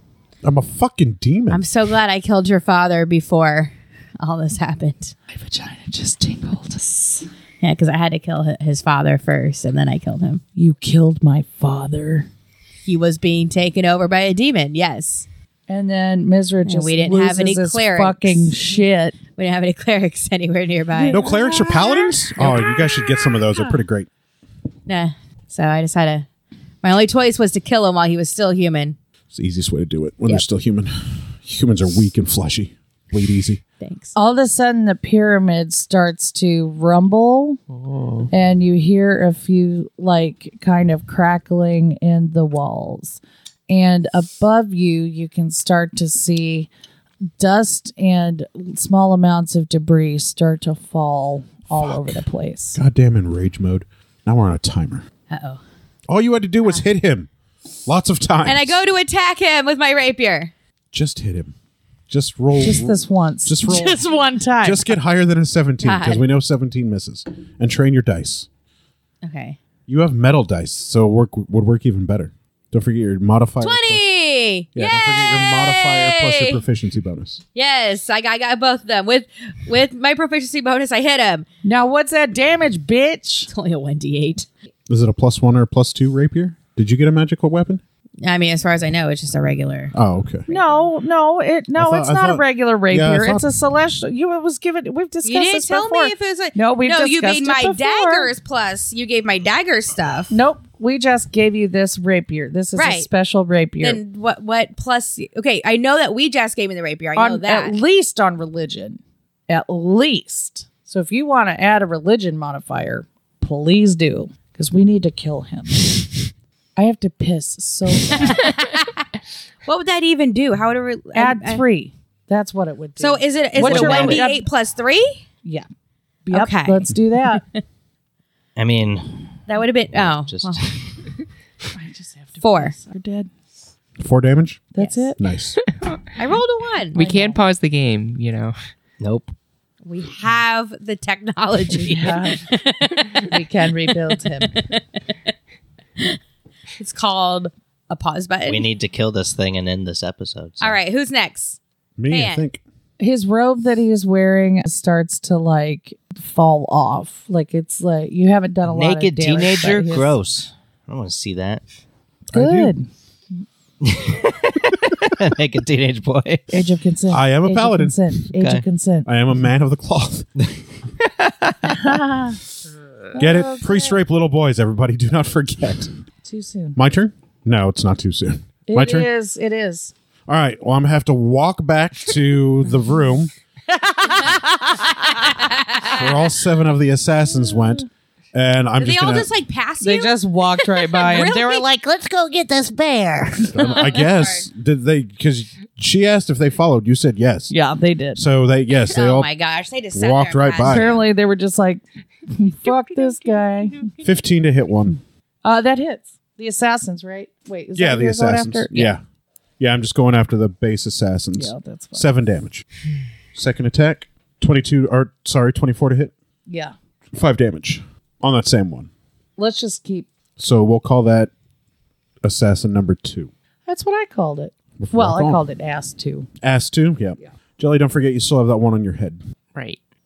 I'm a fucking demon. I'm so glad I killed your father before all this happened. My vagina just tingled. Yeah, because I had to kill hi- his father first, and then I killed him. You killed my father. He was being taken over by a demon. Yes, And then Mizra just we didn't have loses any his clerics. fucking shit. we didn't have any clerics anywhere nearby. no clerics or paladins? Oh, you guys should get some of those. They're pretty great. Nah. So I just had to. My only choice was to kill him while he was still human. It's the easiest way to do it when they're still human. Humans are weak and fleshy. Bleed easy. Thanks. All of a sudden, the pyramid starts to rumble, Oh. and you hear a few like kind of crackling in the walls. And above you, you can start to see dust and small amounts of debris start to fall all over the place. Goddamn in rage mode. Now we're on a timer. Uh oh. All you had to do was hit him. Lots of times. And I go to attack him with my rapier. Just hit him. Just roll. Just this once. Just roll. Just one time. Just get higher than a 17 because God. we know 17 misses. And train your dice. Okay. You have metal dice, so it work would work even better. Don't forget your modifier. plus- 20! yeah, don't forget your modifier plus your proficiency bonus. Yes, I got, I got both of them. With with my proficiency bonus, I hit him. now, what's that damage, bitch? It's only a 1d8. Is it a plus one or a plus two rapier? Did you get a magical weapon? I mean, as far as I know, it's just a regular. Oh, okay. No, no, it no, I thought- it's I not a thought- regular yeah, I rapier. thought- it's a celestial. You it was given. We've discussed You didn't this tell before. me if it was a No, we've no. You discussed made it my before. daggers plus. You gave my dagger stuff. Nope, we just gave you this rapier. This is a Right. special rapier. Then what? What plus? Okay, I know that we just gave me the rapier. I know on, that. At least on religion. At least. So if you want to add a religion modifier, please do, because we need to kill him. I have to piss so bad. what would that even do? How would it re- add I- I- three. That's what it would do. So is it is What's it a your one d limit? eight plus three? yeah. Yep, Okay. Let's do that. I mean, That would have been oh just well, four. You're dead. Four damage. That's it. Nice. I rolled a one. We can pause the game, you know. nope. We have the technology. Yeah. we can rebuild him. It's called a pause button. We need to kill this thing and end this episode. so- All right, who's next? Me, I Man. think. His robe that he is wearing starts to like fall off. Like it's like you haven't done a lot of Naked damage, but teenager, his- gross. I don't want to see that. I do. Good. Naked teenage boy. Age of consent. I am a Age of paladin. consent. Age Okay. of consent. I am a man of the cloth. Get it? Priest rape little boys, everybody. Do not forget. Too soon. My turn? No, it's not too soon. It My turn? is, It is. All right. Well, I'm going to have to walk back to the room where all seven of the assassins went. And I'm Did they just all going just to. like pass They you? just walked right by him. They were like, um, I guess. Did they? Because she asked if they followed. You said yes. yeah, they did. So they, yes, they oh all. my gosh, they just sat walked there and right passed by. you. Apparently, they were just like, fuck this guy. 15 to hit one. Uh, that hits. The assassins, right? Wait, is yeah, that the who they're going assassins. after? Yeah. yeah. I'm just going after the base assassins. Yeah, that's fine. Seven damage. Second attack, 22, or sorry, 24 to hit. Yeah. Five damage on that same one. Let's just keep. So we'll call that assassin number two. That's what I called it. Before Well, I call- called it ass too. Ass two? Yeah. Jelly, don't forget you still have that one on your head. Right.